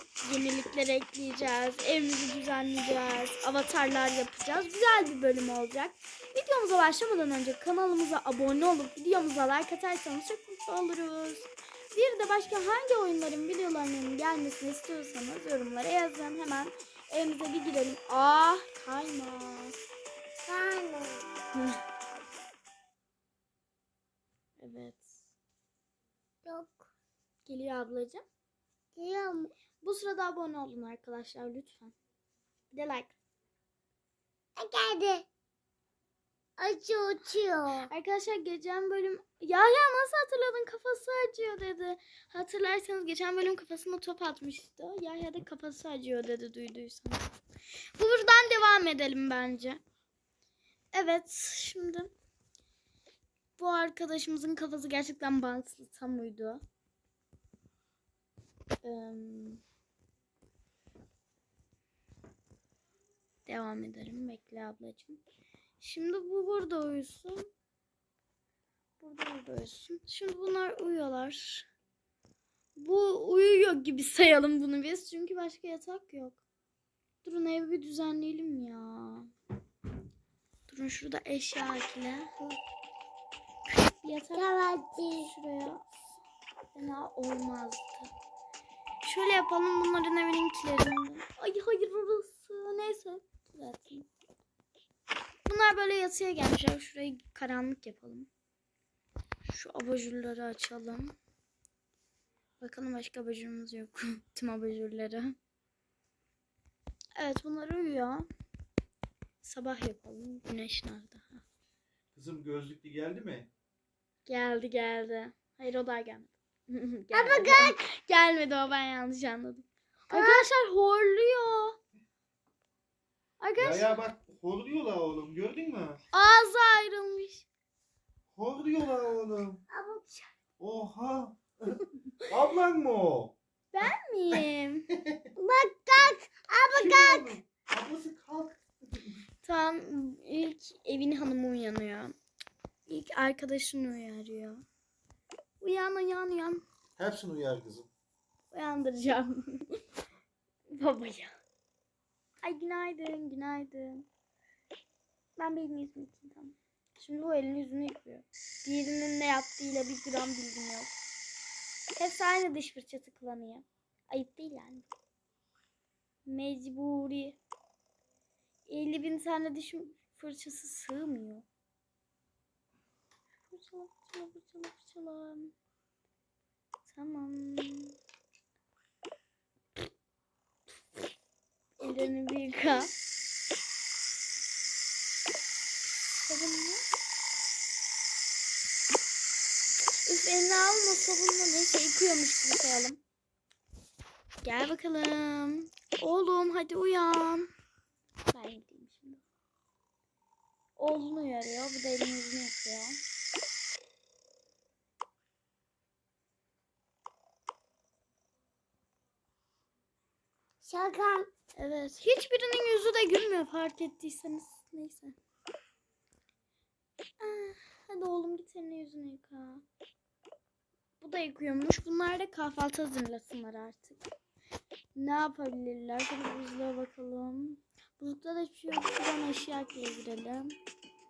yenilikler ekleyeceğiz. Evimizi düzenleyeceğiz. Avatarlar yapacağız. Güzel bir bölüm olacak. Videomuza başlamadan önce kanalımıza abone olup videomuza like atarsanız çok mutlu oluruz. Bir de başka hangi oyunların videolarının gelmesini istiyorsanız yorumlara yazın. Hemen evimize bir girelim. Ah kayma. Karnım. Evet. Yok. Geliyor ablacığım. Diyor mu? Bu sırada abone olun arkadaşlar lütfen. Bir de like. Geldi. Acı uçuyor. Arkadaşlar geçen bölüm ya ya nasıl hatırladın kafası acıyor dedi. Hatırlarsanız geçen bölüm kafasına top atmıştı. Ya ya da kafası acıyor dedi duyduysanız. Buradan devam edelim bence. Evet şimdi bu arkadaşımızın kafası gerçekten bantlı tam uydu. Eee, devam edelim. Bekle ablacığım. Şimdi bu burada uyusun. Burada burada uyusun. Şimdi bunlar uyuyorlar. Bu uyuyor gibi sayalım bunu biz. Çünkü başka yatak yok. Durun evi bir düzenleyelim ya. Durun şurada eşya ekle. Yatak şuraya. Fena olmazdı. Şöyle yapalım bunların evininkilerini. Ay hayır orası. Neyse. Zaten. Bunlar böyle yatıya gelmişler. Şurayı karanlık yapalım. Şu abajurları açalım. Bakalım başka abajurumuz yok. Tüm abajurları. Evet bunlar uyuyor. Sabah yapalım. Güneş nerede? Ha. Kızım gözlüklü geldi mi? Geldi geldi. Hayır o daha gelmedi. Ama gelmedi. gelmedi o ben yanlış anladım. Arkadaşlar horluyor. Ya Arkadaşlar ya bak horluyorlar oğlum gördün mü? ağzı ayrılmış. Horluyorlar oğlum. Ama Oha. Ablan mı o? Miyim? bak kalk. Kim kalk. Ablası kalk. Tam ilk evin hanımı uyanıyor. İlk arkadaşını uyarıyor. Uyan uyan. Hepsini uyar kızım. Uyandıracağım. Babaya. Ay günaydın günaydın. Ben benim yüzümü tamam. Şimdi bu elini yüzünü yıkıyor. Diğerinin ne yaptığıyla bir gram bilgim yok. Hepsi aynı diş fırçası kullanıyor. Ayıp değil yani. Mecburi. 50 bin tane diş fırçası sığmıyor. Fırçala fırçala fırçala fırçala. Tamam. Ellerini bir yıka. Sabunla. Üf elini alma sabunla. Neyse yıkıyormuş gibi sayalım. Gel bakalım. Oğlum hadi uyan. Ben gideyim şimdi. Oğlunu uyarıyor. Bu da elini yüzünü yıkıyor. Şaka. Evet. Hiçbirinin yüzü de gülmüyor fark ettiyseniz. Neyse. Ah, hadi oğlum git senin yüzünü yıka. Bu da yıkıyormuş. Bunlar da kahvaltı hazırlasınlar artık. Ne yapabilirler? Şöyle buzluğa bakalım. Buzlukta da hiçbir şey yok. Şuradan eşya girelim.